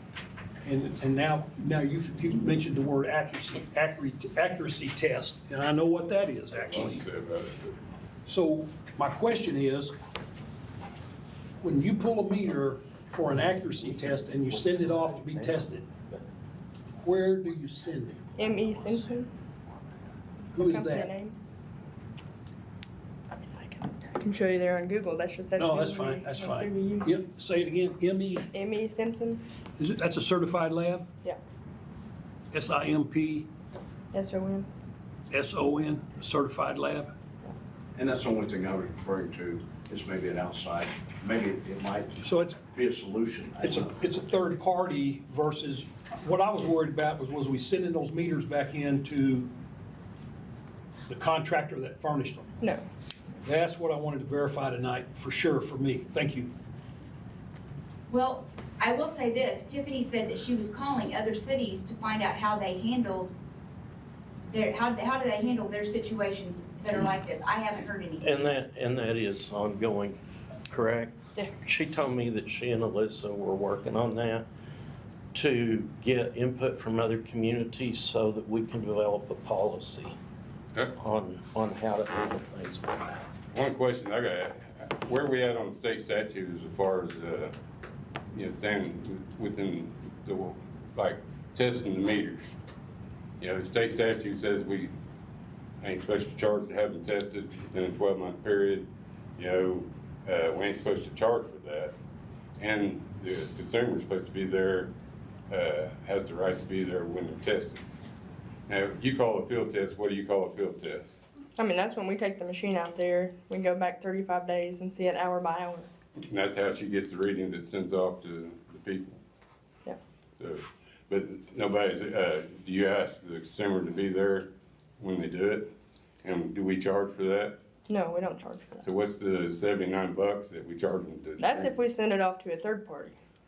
And, and now, now you've, you've mentioned the word accuracy, accurate, accuracy test, and I know what that is, actually. Don't say about it, but- So my question is, when you pull a meter for an accuracy test and you send it off to be tested, where do you send it? M.E. E Simpson. Who is company that? name. I mean, I can- I can show you there on Google. That's just that's. No, who that's we- fine, that's who fine. we use. Yep, say it again, ME, M.E. Simpson. is it, that's a certified lab? Yeah. S I M P S O N. S O N, certified lab? And that's the only thing I was referring to, is maybe an outside, maybe it might So it's, be a solution. I It's a, don't know. it's a third party versus, what I was worried about was, was we sending those meters back in to the contractor that furnished them. No. That's what I wanted to verify tonight, for sure, for me. Thank you. Well, I will say this, Tiffany said that she was calling other cities to find out how they handled their, how, how do they handle their situations that are like this? I haven't heard anything. And that, and that is ongoing, correct? Yeah. She told me that she and Alyssa were working on that to get input from other communities so that we can develop a policy Okay. on, on how to handle things like that. Uh, One question I got, where we at on state statutes as far as, uh, you know, standing within the, like, testing the meters? You know, the state statute says we ain't supposed to charge to have them tested within a twelve-month period. You know, uh, we ain't supposed to charge for that. And the consumer's supposed to be there, uh, has the right to be there when they're tested. Now, if you call a field test, what do you call a field test? I mean, that's when we take the machine out there. We go back 35 days and see it hour by hour. And that's how she gets the reading that sends off to the people. Yeah. So, but nobody's, uh, do you ask the consumer to be there when they do it? And do we charge for that? No, we don't charge for that. So what's the seventy-nine bucks that we charge them to? That's if we send it off to a third party.